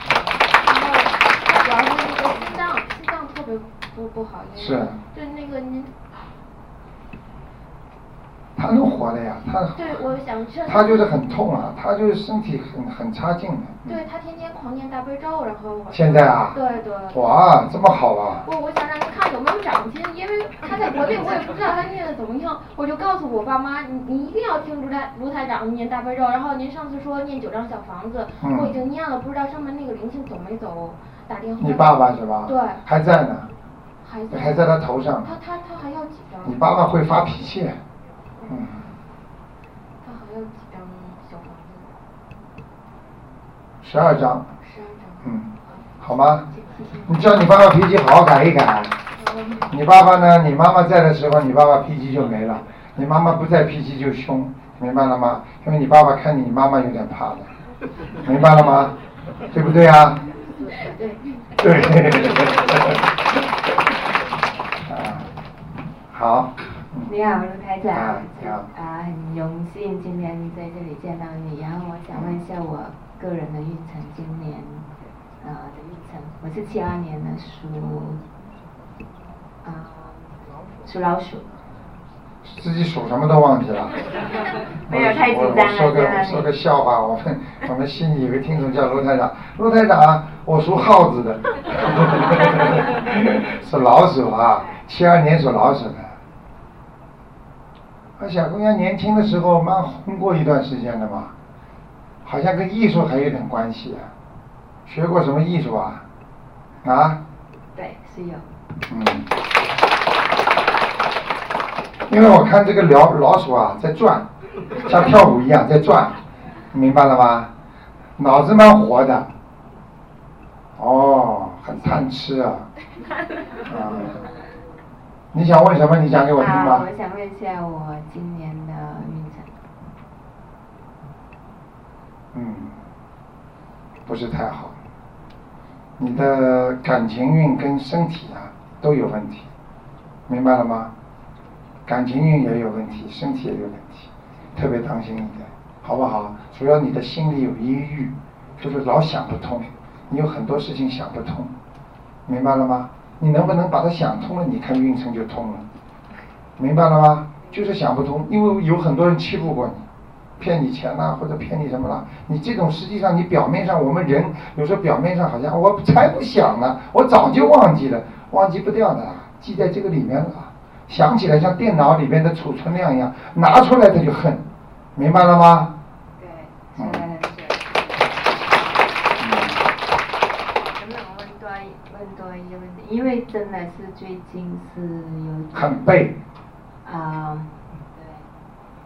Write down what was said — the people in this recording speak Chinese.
然后，然后那个心脏心脏特别不不好，因为是。对那个您。他能活的哎呀，他对，我想劝他就是很痛啊，他就是身体很很差劲的。对他天天狂念大悲咒，然后现在啊，对对，哇，这么好啊！我我想让他看有没有长进，因为他在国内我也不知道他念的怎么样，我就告诉我爸妈，你你一定要听卢台卢台长念大悲咒，然后您上次说念九张小房子，嗯、我已经念了，不知道上面那个灵性走没走，打电话。你爸爸是吧？对，还在呢，还在还在他头上。他他他还要几张？你爸爸会发脾气。嗯，他还有几张小房子？十二张。十二张。嗯，好吗？你叫你爸爸脾气好好改一改。嗯、你爸爸呢？你妈妈在的时候，你爸爸脾气就没了；你妈妈不在，脾气就凶，明白了吗？因为你爸爸看你妈妈有点怕的，明白了吗？对不对啊？对。对。 啊，好。你好，卢台长。啊，你好。啊，很荣幸今天在这里见到你。然后我想问一下我个人的运程，今年呃的运程，我是七二年的属啊、呃、属老鼠。自己属什么都忘记了。没有太紧张了。说个说个笑话，我们我们悉尼有个听众叫卢台长，卢台长，啊我属耗子的， 是老鼠啊，七二年属老鼠的。那小姑娘年轻的时候蛮红过一段时间的嘛，好像跟艺术还有点关系啊。学过什么艺术啊？啊？对，是有。嗯。因为我看这个老老鼠啊在转，像跳舞一样在转，明白了吗？脑子蛮活的。哦，很贪吃啊。啊、嗯。你想问什么？你讲给我听吧。啊，我想问一下我今年的运程。嗯，不是太好。你的感情运跟身体啊都有问题，明白了吗？感情运也有问题，身体也有问题，特别当心一点，好不好？主要你的心里有抑郁，就是老想不通，你有很多事情想不通，明白了吗？你能不能把它想通了，你看运程就通了，明白了吗？就是想不通，因为有很多人欺负过你，骗你钱啦、啊，或者骗你什么啦。你这种实际上你表面上我们人有时候表面上好像我才不想呢，我早就忘记了，忘记不掉的，记在这个里面了。想起来像电脑里面的储存量一样，拿出来他就恨，明白了吗？对，嗯。因为真的是最近是有很背啊、呃，